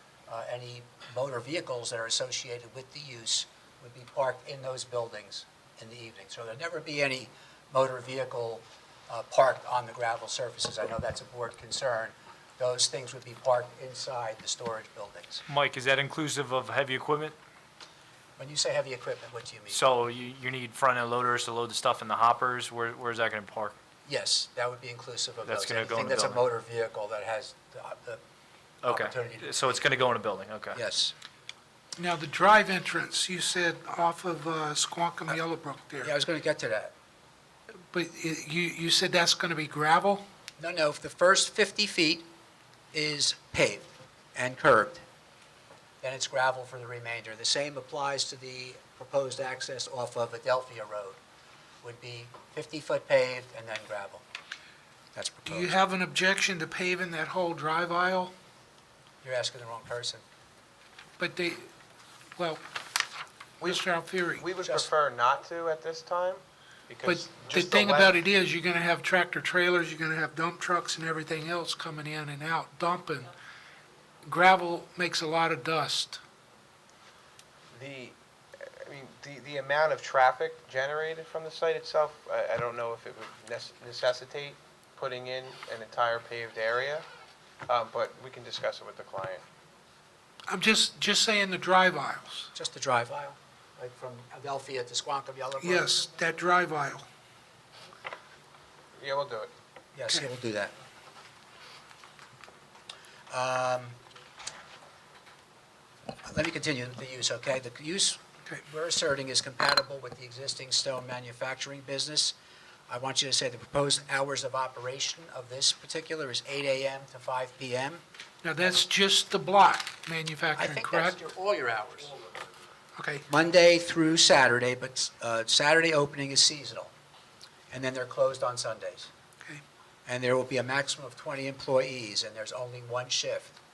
uh, any motor vehicles that are associated with the use would be parked in those buildings in the evening. So there'd never be any motor vehicle uh, parked on the gravel surfaces. I know that's a board concern. Those things would be parked inside the storage buildings. Mike, is that inclusive of heavy equipment? When you say heavy equipment, what do you mean? So you, you need front-end loaders to load the stuff in the hoppers, where, where's that gonna park? Yes, that would be inclusive of those. That's gonna go in Anything the that's a building. motor vehicle that has the, the- Okay, Opportunity to- so it's gonna go in a building, okay. yes. Now, the drive entrance, you said off of uh, Squonkam Yellowbrook Yeah, I there, was going to get to that. but i- you, you said that's going to be gravel? No, no, the first 50 feet is paved and curbed. Then it's gravel for the remainder. The same applies to the proposed access off of Adelphia Road. Would be 50-foot paved and then gravel. That's Do you Uh, proposed. have an objection to paving that whole drive aisle? You're asking the wrong person. But they, well, Mr. Alfieri, We would Just- prefer not to at this time, but because the just the thing about length, it is, you're going to have tractor trailers, you're going to have dump trucks and everything else coming in and out, dumping. Gravel makes a lot of dust. the, I mean, the, the amount of traffic generated from the site itself, I, I don't know if it would nes- necessitate putting in an entire paved area, um, but we can discuss it with the client. I'm just, just saying the drive aisles. Just the drive aisle, like from Adelphia to Squonkam Yellowbrook? Yes, that drive aisle. Yeah, we'll do it. Yes, Okay. we'll do that. Um, Let me continue the use, okay? The use Okay. we're asserting is compatible with the existing stone manufacturing business. I want you to say the proposed hours of operation of this particular is 8 AM to 5 PM. Now, that's just the block I manufacturing, think that's correct? your- all your hours. Okay, Monday through Saturday, but uh, Saturday opening is seasonal, and then they're closed on Sundays. okay. and there will be a maximum of 20 employees, and there's only one shift.